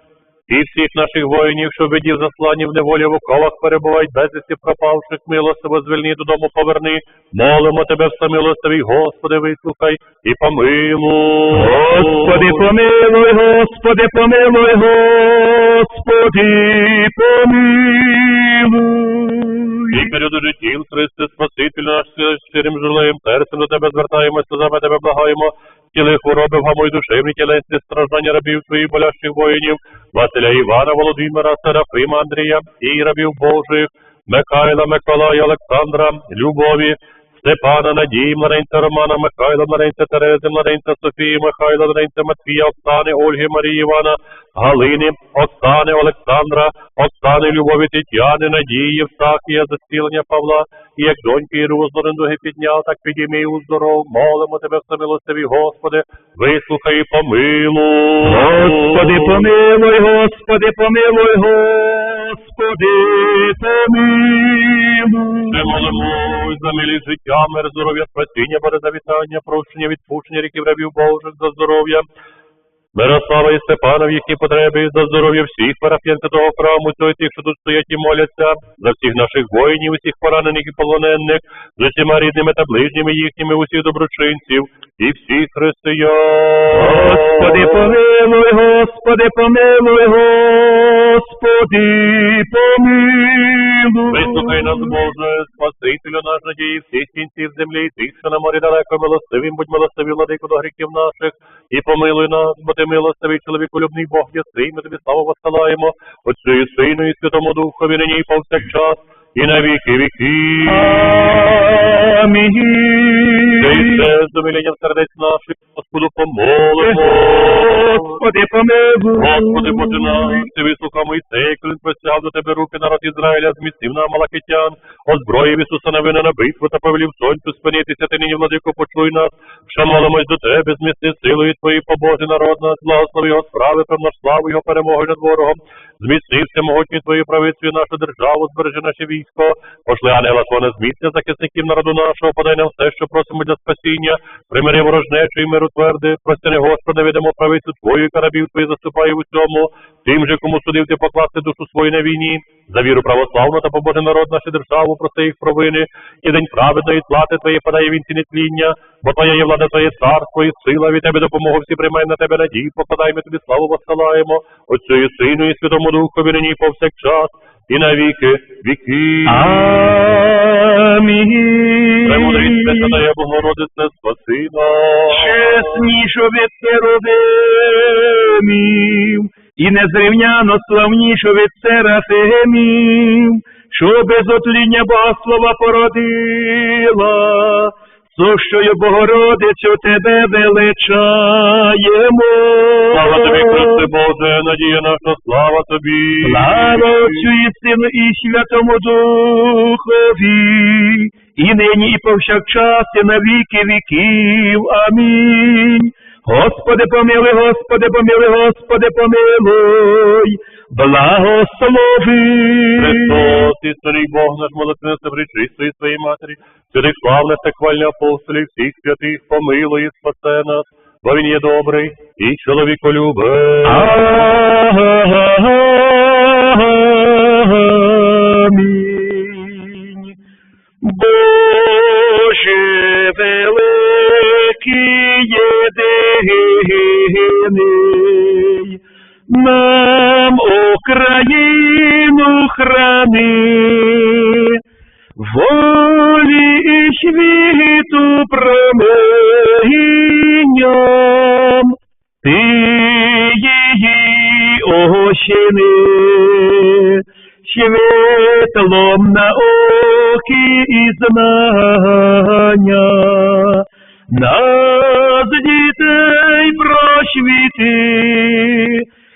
і всіх наших воїнів, що видів заслані в неволі в оковах перебувають безвісті пропавших, милостиво звільні додому поверни. Молимо тебе, всемилостивий, Господи, вислухай і помилуй. Господи, помилуй, Господи, помилуй, Господи, помилуй. Лікарю до життів, Христе, Спасителю наш щирим жилим серцем до тебе звертаємося, за тебе благаємо. Зціли хвороби, вгамуй душевні тілесні страждання рабів твоїх болящих воїнів, Василя Івана, Володимира, Серафима, Андрія і рабів Божих, Михайла, Миколая, Олександра, Любові, Степана, Надії, Мларенця Романа, Михайла, Мларенця Терези, Мларенця Софії, Михайла, Мларенця Матвія, Оксани, Ольги, Марії Івана, Галини, Оксани, Олександра, Оксани, Любові, Тетяни, Надії, Євстахія, зацілення Павла, і як доньки Іру з ноги підняв, так підійми і уздоров, молимо тебе, всемилостиві, Господи, вислухай і помилуй. Господи, помилуй, Господи, помилуй, Господи, помилуй. Ми молимось за милі життя, мир, здоров'я, спасіння, перезавітання, прощення, відпущення ріків рабів Божих за здоров'я. Мирослава і Степана в їхні потреби і за здоров'я всіх парафіян того храму, цього тих, що тут стоять і моляться, за всіх наших воїнів, усіх поранених і полонених, з усіма рідними та ближніми їхніми, усіх доброчинців і всіх християн. Господи, помилуй, Господи, помилуй, Господи, помилуй. Вислухай нас, Боже, Спасителю наш надії всіх кінців землі, і тих, що на морі далеко милостивим, будь милостиві, владику до гріхів наших, і помилуй нас, бо ти милостивий, чоловіколюбний Бог єси, ми тобі славу восхалаємо, Отцю і Сину, і Святому Духові, нині і повсякчас, і на віки віків. Амінь. Ти ще з умиленням сердець наших, Господу помолимо. Господи, помилуй. Господи, Боже наш, ти вислухав Мойсей, коли простягав до тебе руки народ Ізраїля, змістив на Малакитян, озброїв Ісуса Навина на битву та повелів сонцю спинитися, ти нині, владико, почуй нас, що молимось до тебе, змісти силою твої побожі народ нас, благослови його справи, певно славу його перемогою над ворогом, зміцни всемогутньою твоєю правицею нашу державу, збережи наше військо, пошли ангела свого на захисників народу нашого, подай нам все, що просимо для спасіння, примири ворожнечу і миру тверди, простяни Господа, відомо правицю твою і карабів твої заступає в усьому, тим же, кому судив ти покласти душу свою на війні, за віру православну та побожий народ нашу державу, прости їх провини, і день праведної плати твоєї падає він ціни тління, бо твоя є влада, твоє царство і сила від тебе допомогу всі приймаємо на тебе. Надію, покладаємо тобі славу восхалаємо, Отцю і Сину і Святому Духові нині повсякчас, і на віки. Амінь. Премудрість Пресвятая Богородице, спаси нас. Чеснішу від Херовимів, і незрівняно славнішу від Серафимів, що без отління Богослова породила, сущою Богородицю тебе величаємо. Слава тобі, Христе Боже, надія наша, слава тобі. Слава Отцю і Сину і Святому Духові, і нині, і повсякчас, і на віки віків. Амінь. Господи, помилуй, Господи, помилуй, Господи, помилуй, благослови. Христос, істинний Бог наш молитвенство причистої своїй матері, святих славних та хвальних апостолів, всіх святих, помилуй і спасе нас, бо він є добрий і чоловіколюбий. Амінь. Боже великий єдиний, нам Україну храни, волі і світу промінням, ти її ощини, світлом науки і знання, нас дітей просвіти,